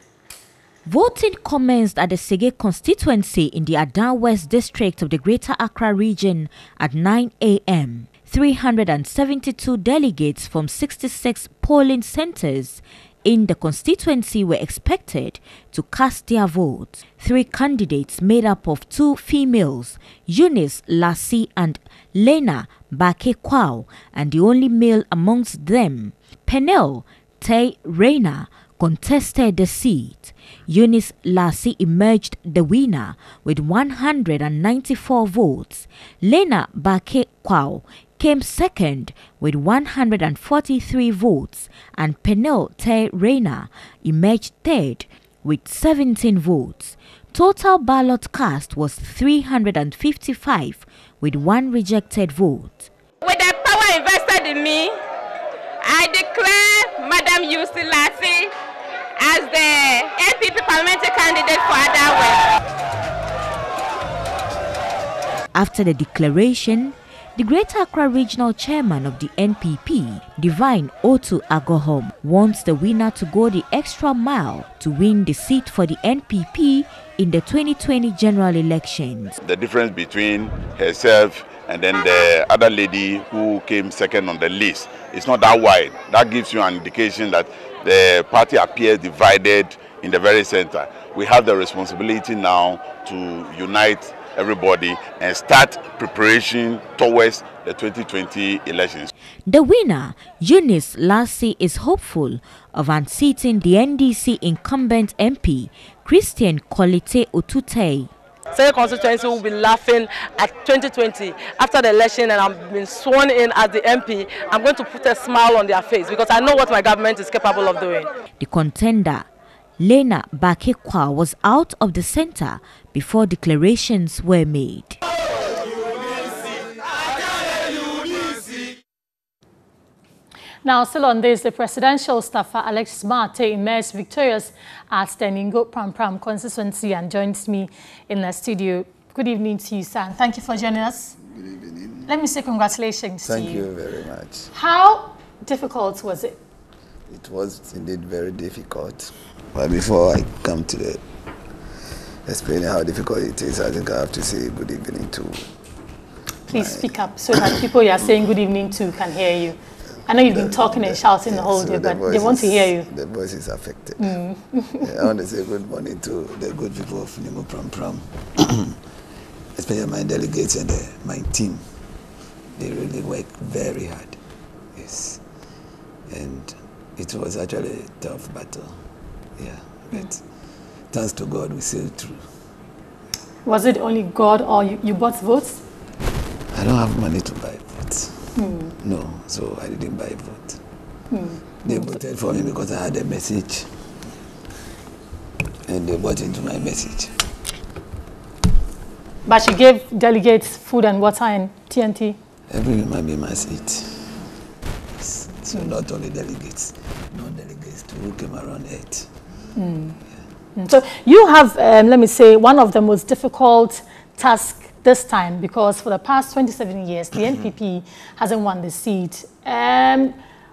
Voting commenced at the Sege constituency in the Adan West district of the Greater Accra region at 9 a.m. 372 delegates from 66 polling centers in the constituency were expected to cast their votes. Three candidates made up of two females, Eunice Lassie and Lena Bake Kwao, and the only male amongst them, Penel Tay Reina, contested the seat. Eunice Lassie emerged the winner with 194 votes. Lena Bake Kwao came second with 143 votes and Penel Te Reina emerged third with 17 votes. Total ballot cast was 355 with one rejected vote. With the power invested in me, I declare Madam Yusi Lassie as the NPP parliamentary candidate for Adawe. After the declaration, the Greater Accra Regional Chairman of the NPP, Divine Otoo Agorhom, wants the winner to go the extra mile to win the seat for the NPP in the 2020 general elections. The difference between herself and then the other lady who came second on the list is not that wide. That gives you an indication that the party appears divided in the very center. We have the responsibility now to unite everybody and start preparation towards the 2020 elections. The winner, Eunice Lassie, is hopeful of unseating the NDC incumbent MP, Christian Corletey Otuteye. Second constituency will be laughing at 2020 after the election and I've been sworn in as the MP. I'm going to put a smile on their face because I know what my government is capable of doing. The contender Lena Bakekwa was out of the center before declarations were made. Now, still on this, the presidential staffer Alex Marte emerged victorious at the Ningo Pram Pram constituency and joins me in the studio. Good evening to you, sir. Thank you for joining us. Good evening. Let me say congratulations Thank to you. you very much. How difficult was it? It was indeed very difficult. But before I come to the explaining how difficult it is, I think I have to say good evening to. Please speak up so that people you are saying good evening to can hear you. I know you've been talking and shouting the whole so day, the but they want to hear you. The voice is affected. Mm. Yeah, I want to say good morning to the good people of Ningo Pram Pram, especially my delegates and uh, my team. They really work very hard. Yes. And it was actually a tough battle. Yeah. But thanks to God, we sailed through. Was it only God or you, you bought votes? I don't have money to buy votes. Hmm. No, so I didn't buy vote. Hmm. They voted for me because I had a message. And they bought into my message. But she gave delegates food and water and TNT. Every human being must eat. So not only delegates, non-delegates too who came around ate. Mm. Mm. So you have, um, let me say, one of the most difficult tasks this time because for the past 27 years, the NPP hasn't won the seat. Um,